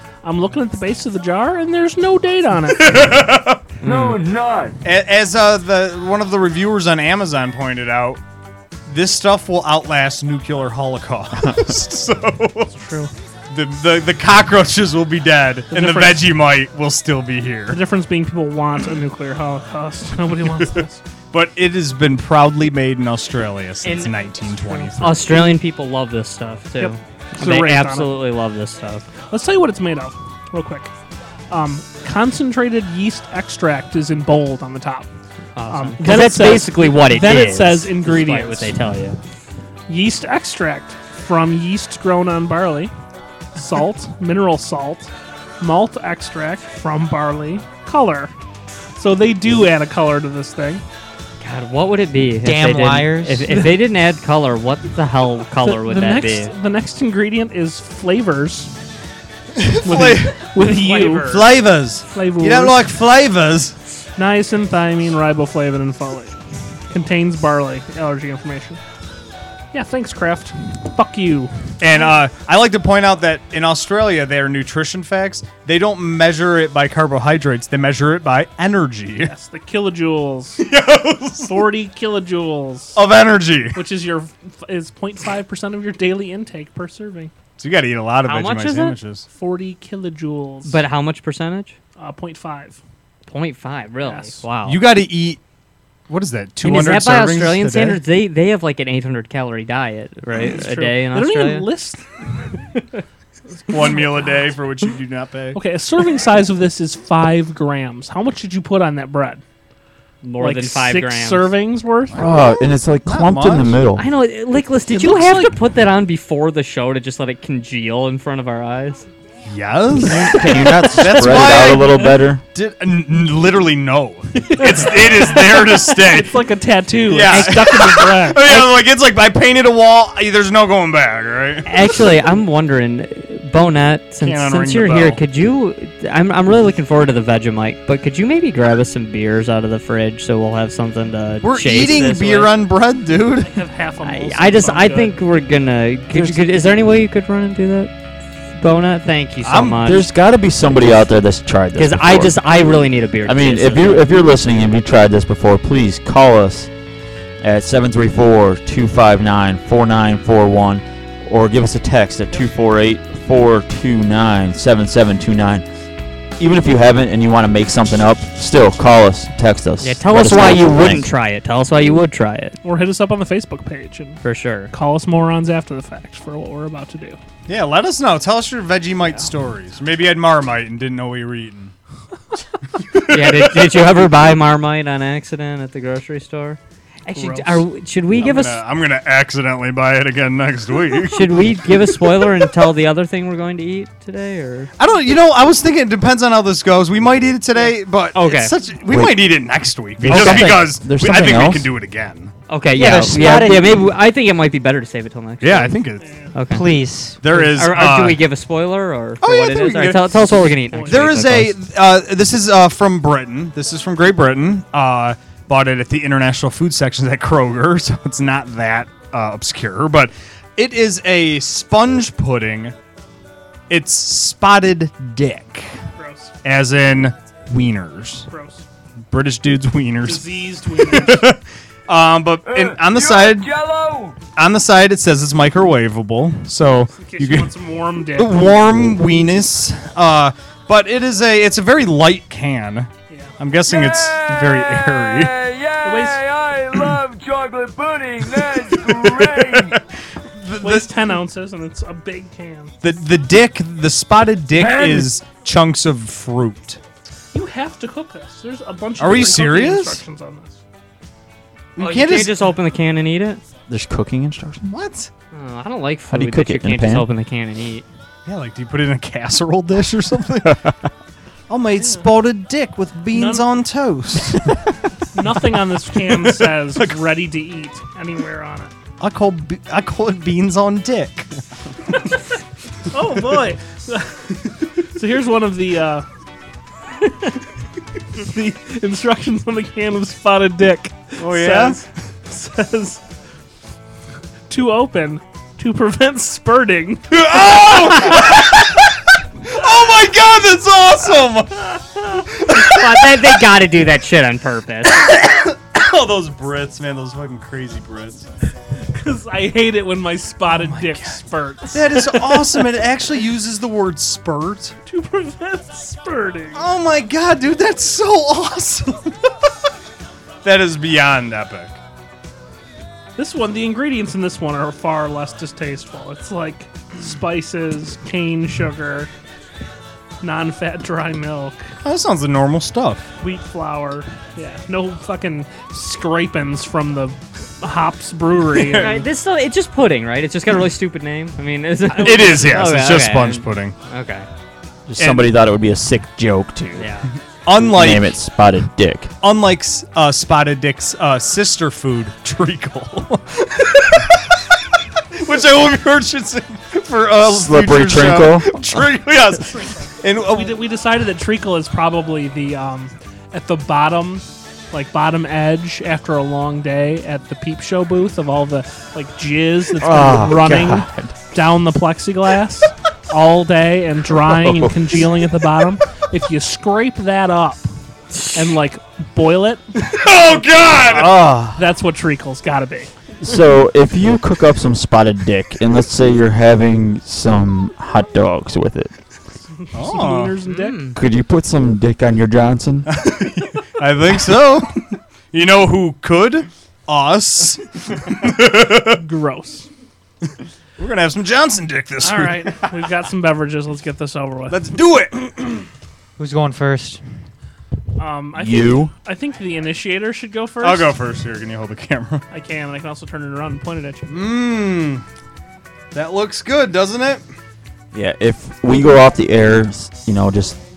I'm looking at the base of the jar and there's no date on it. No, none. A- As uh, the one of the reviewers on Amazon pointed out, this stuff will outlast nuclear holocaust. so True. the, the the cockroaches will be dead, and the difference- Vegemite will still be here. The difference being people want a nuclear holocaust. Nobody wants this. But it has been proudly made in Australia since 1923. Australian people love this stuff too. Yep. It's a They rant on it. absolutely love this stuff. Let's tell you what it's made of, real quick. Um, concentrated yeast extract is in bold on the top. Um, 'Cause that's basically what it then it is, says despite ingredients. What they tell you. yeast extract from yeast grown on barley, salt, mineral salt, malt extract from barley, color. So they do add a color to this thing. God, what would it be? if Damn they didn't- liars. If, if they didn't add color, what the hell color would the that next, be? The next ingredient is flavors. with, a, with a U. Flavor. Flavors. Flavors. You don't like flavors? Niacin, thiamine, riboflavin, and folate. Contains barley. Allergy information. Yeah, thanks, Kraft. Fuck you. And uh, I like to point out that in Australia, their nutrition facts, they don't measure it by carbohydrates, they measure it by energy That's the kilojoules. 40 kilojoules. of energy. which is your is 0.5 percent of your daily intake per serving. So you got to eat a lot of How much Vegemite is it? sandwiches. Forty kilojoules, But how much percentage? uh, 0.5. 0.5, really? Yes. Wow. You got to eat. What is that? Oh. And Two is hundred that by servings Australian a day? standards? They they have like an 800 calorie diet, right? It's a true. day in they don't Australia. even list. One meal a day for which you do not pay. Okay, a serving size of this is five grams. How much did you put on that bread? More like than five six grams. servings worth. Oh, and it's like Not clumped in the much. middle. I know, uh, Nicholas. Did It you looks have like- to put that on before the show to just let it congeal in front of our eyes? Yes. Can you not spread it why out I- a little better? Did, n- n- literally no. It's it is there to stay. It's like a tattoo. Yeah. It's stuck in the bread. Oh, yeah, like it's like I painted a wall. I- There's no going back, right? Actually, I'm wondering, Bonat, since, Can't unring since the you're here, bell. could you? I'm, I'm really looking forward to the Vegemite, but could you maybe grab us some beers out of the fridge so we'll have something to? We're chase eating this beer with? on bread, dude. Have half a I, mold, I just so I good. think we're gonna. Could, you- could, is there any way you could run and do that, Bonat? Thank you so I'm- much. There's got to be somebody out there that's tried this. Because I before. just I really need a beer. I mean, if you if you're listening and you tried this before, please call us at 734-259-4941 or give us a text at 248-429-7729. even if you haven't and you want to make something up, still call us, text us. Yeah, tell Let us why know you what wouldn't think. try it. Tell us why you would try it. Or hit us up on the Facebook page and For sure. call us morons after the fact for what we're about to do. Yeah, let us know. Tell us your Vegemite stories. Maybe you had Marmite and didn't know what you were eating. yeah, did, did you ever buy Marmite on accident at the grocery store? Actually, d- are, should we give I'm us gonna, I'm gonna accidentally buy it again next week. should we give a spoiler and tell the other thing we're going to eat today or I don't. You know, I was thinking it depends on how this goes. We might eat it today, but Okay. it's such, we Wait. might eat it next week There's just something- because there's we, I think something we else? can do it again. Okay, Yeah, yeah. there's Yeah, not yeah, any- maybe w- I think it might be better to save it till next. Yeah, week. I think it. Okay. Please. There is. Or, or uh, do we give a spoiler or for oh, yeah, what I it think we is? can give- All right, tell, tell us what we're gonna eat next. There week, is I a. suppose. Uh, this is uh, from Britain. This is from Great Britain. Uh, bought it at the international food sections at Kroger, so it's not that uh, obscure. But it is a sponge pudding. It's spotted dick, Gross. as in wieners. Gross. British dudes wieners. Diseased wieners. Um, but Uh, in, on the side, Jello. on the side it says it's microwavable, so In case you you, can want some warm dick. warm weenus. Uh, but it is a it's a very light can. Yeah. I'm guessing it's very airy. Hey, yeah, least- I love chocolate pudding. That's great. Weighs 10 ounces and it's a big can. The the dick, the spotted dick is chunks of fruit. You have to cook this. There's a bunch of Are we different cooking serious? instructions on this. You Oh, you can't just, open the can and eat it. There's cooking instructions. what? Oh, I don't like food. How do you cook that it? You In a can't just pan? open the can and eat. Yeah, like do you put it in a casserole dish or something? I made spotted dick with beans None- on toast. Nothing on this can says ready to eat anywhere on it. I call be- I call it beans on dick. Oh boy. so here's one of the uh, the instructions on the can of spotted dick. Oh yeah? Says, says to open to prevent spurting. Oh my god, that's awesome! But they, they gotta do that shit on purpose. All Oh, those Brits, man, those fucking crazy Brits. Cause I hate it when my spotted Oh dick spurts. That is awesome. and it actually uses the word spurt. to prevent spurting. Oh my god, dude, that's so awesome. that is beyond epic. This one, the ingredients in this one are far less distasteful. It's like spices, cane sugar, non-fat dry milk, that sounds the normal stuff. wheat flour. Yeah, no fucking scrapings from the hops brewery. All right, and- this still, it's just pudding, right? It's just got a really stupid name. I mean, is it, It is, yes. Okay, it's just okay. sponge pudding. Okay. Just somebody thought it would be a sick joke to Yeah. Unlike name it Spotted Dick. unlike uh, Spotted Dick's uh, sister food, treacle. Which I will be purchasing for uh, Slippery future show. Treacle, yes. And uh, we, d- we decided that treacle is probably the um, at the bottom, like bottom edge after a long day at the peep show booth of all the like jizz that's been running down the plexiglass all day and drying and congealing at the bottom. If you scrape that up and like boil it, oh god, that's what treacle's got to be. So if you cook up some Spotted Dick, and let's say you're having some hot dogs with it, Wieners and dick. could you put some dick on your Johnson? I think so. you know who could? Us. Gross. We're gonna have some Johnson Dick this All week. right, we've got some beverages. Let's get this over with. Let's do it. Who's going first? Um, I think, you? I think the initiator should go first. I'll go first here. Can you hold the camera? I can, and I can also turn it around and point it at you. Mmm. That looks good, doesn't it? Yeah. If we go off the air, s- you know, just